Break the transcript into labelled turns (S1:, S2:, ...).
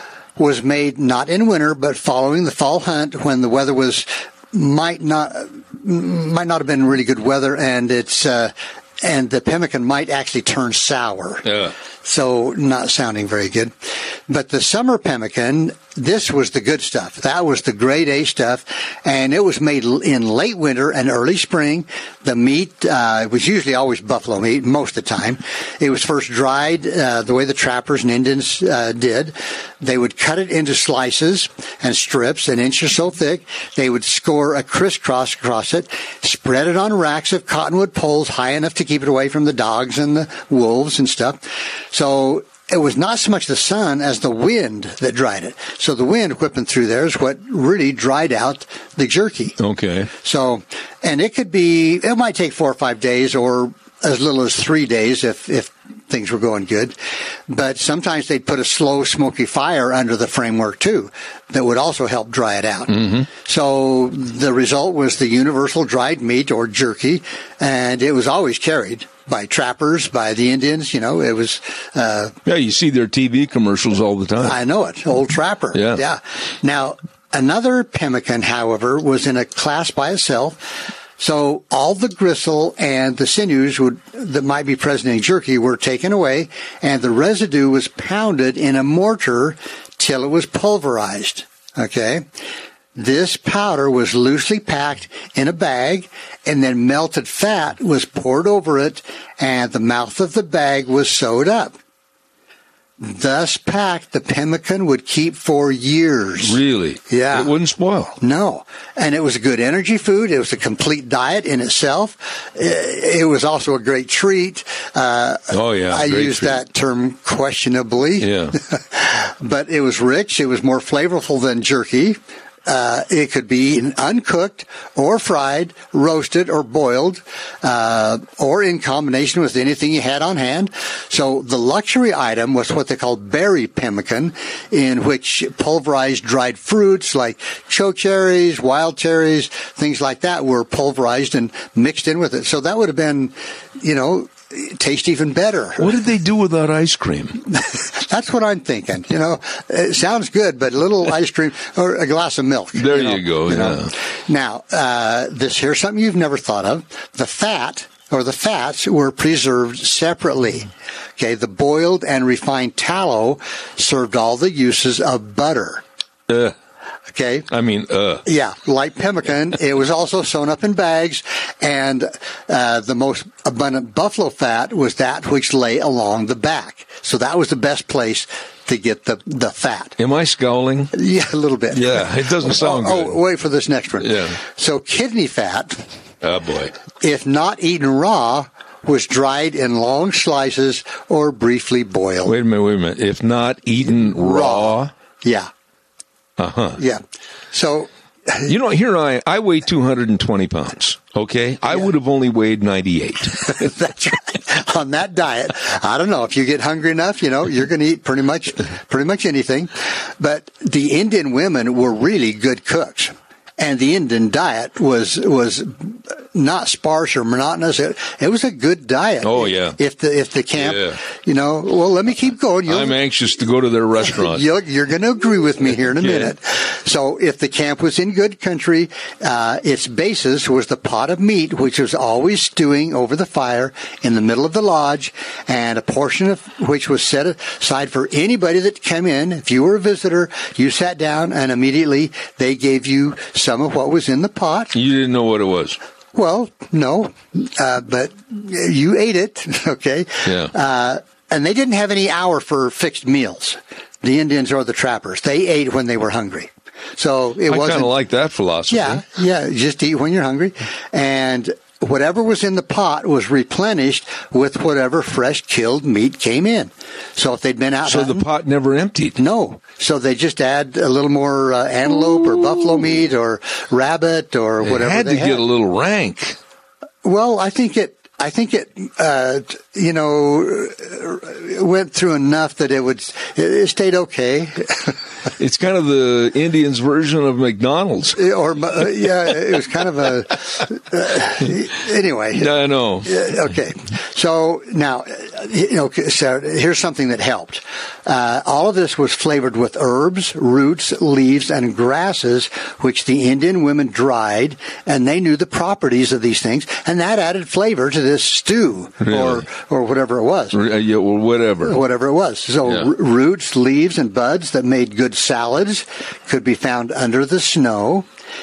S1: was made not in winter, but following the fall hunt when the weather was might not might not have been really good weather, and it's uh, and the pemmican might actually turn sour
S2: Yeah.
S1: so not sounding very good. But the summer pemmican This was the good stuff. That was the grade A stuff, and it was made l- in late winter and early spring. The meat uh, it was usually always buffalo meat most of the time. It was first dried uh, the way the trappers and Indians uh, did. They would cut it into slices and strips, an inch or so thick. They would score a crisscross across it, spread it on racks of cottonwood poles high enough to keep it away from the dogs and the wolves and stuff. So it was not so much the sun as the wind that dried it. So the wind whipping through there is what really dried out the jerky.
S2: Okay.
S1: So, and it could be, it might take four or five days or as little as three days if, if things were going good. But sometimes they'd put a slow smoky fire under the framework too that would also help dry it out. So the result was the universal dried meat or jerky and it was always carried by trappers, by the Indians, you know, it was, uh,
S2: Yeah, you see their TV commercials all the time.
S1: I know it. Old Trapper.
S2: Yeah.
S1: Now, another pemmican, however, was in a class by itself. So all the gristle and the sinews would, that might be present in jerky were taken away and the residue was pounded in a mortar till it was pulverized. Okay. This powder was loosely packed in a bag and then melted fat was poured over it and the mouth of the bag was sewed up. Thus packed, the pemmican would keep for years.
S2: really?
S1: Yeah.
S2: It wouldn't spoil.
S1: No. And it was a good energy food. It was a complete diet in itself. It it was also a great treat. Uh,
S2: Oh yeah.
S1: I
S2: great
S1: use
S2: treat.
S1: that term questionably,
S2: Yeah.
S1: but it was rich. It was more flavorful than jerky. Uh, it could be eaten uncooked or fried, roasted or boiled, uh, or in combination with anything you had on hand. So the luxury item was what they called berry pemmican, in which pulverized dried fruits like chokecherries, wild cherries, things like that were pulverized and mixed in with it. So that would have been, you know, taste even better.
S2: What did they do without ice cream?
S1: That's what I'm thinking. You know, it sounds good, but a little ice cream or a glass of milk.
S2: There you go, yeah.
S1: Now, uh, this here's something you've never thought of. The fat or the fats were preserved separately. Okay, the boiled and refined tallow served all the uses of butter.
S2: Uh,
S1: Okay.
S2: I mean, uh.
S1: Yeah, like pemmican. it was also sewn up in bags, and uh, the most abundant buffalo fat was that which lay along the back. So that was the best place to get the, the fat.
S2: Am I scowling?
S1: Yeah, a little bit.
S2: Yeah, it doesn't sound
S1: oh,
S2: good.
S1: Oh, wait for this next one.
S2: Yeah.
S1: So kidney fat,
S2: Oh boy.
S1: if not eaten raw, was dried in long slices or briefly boiled.
S2: Wait a minute. Wait a minute. If not eaten raw, Uh-huh.
S1: Yeah. Uh huh. Yeah. So
S2: you know, here I I weigh 220 pounds. Okay, I would have only weighed 98.
S1: That's right. On that diet, I don't know if you get hungry enough, you know, you're going to eat pretty much, pretty much anything. But the Indian women were really good cooks, and the Indian diet was was not sparse or monotonous. It, it was a good diet.
S2: Oh, yeah.
S1: If the if the camp,
S2: Yeah.
S1: you know, well, let me keep going. You'll-
S2: I'm anxious to go to their restaurant.
S1: you're, you're going to agree with me here in a
S2: Yeah.
S1: minute. So, if the camp was in good country, uh, its basis was the pot of meat, which was always stewing over the fire in the middle of the lodge, and a portion of which was set aside for anybody that came in. If you were a visitor, you sat down, and immediately they gave you some of what was in the pot.
S2: You didn't know what it was.
S1: Well, no, uh, but you ate it, okay?
S2: Yeah.
S1: Uh, and they didn't have any hour for fixed meals. The Indians or the trappers, they ate when they were hungry. So it
S2: I kind
S1: wasn't.
S2: of like that philosophy.
S1: yeah, yeah. Just eat when you're hungry, and whatever was in the pot was replenished with whatever fresh killed meat came in. So if they'd been out,
S2: So the
S1: hunting-
S2: pot never emptied.
S1: no. So they just add a little more uh, antelope or buffalo meat or rabbit or
S2: It
S1: whatever.
S2: had to
S1: they
S2: get a little rank.
S1: Well, I think it. I think it. Uh, you know, uh, went through enough that it would. It stayed okay,
S2: It's kind of the Indians' version of McDonald's.
S1: or uh, yeah, it was kind of a. Uh, anyway.
S2: I know.
S1: Uh, Okay, so now uh, you know, so here's something that helped. Uh, all of this was flavored with herbs, roots, leaves, and grasses, which the Indian women dried, and they knew the properties of these things, and that added flavor to this stew
S2: Really?
S1: or or whatever it was.
S2: Or, uh, yeah, well, whatever.
S1: Whatever it was. So
S2: Yeah.
S1: r- roots, leaves, and buds that made good salads could be found under the snow.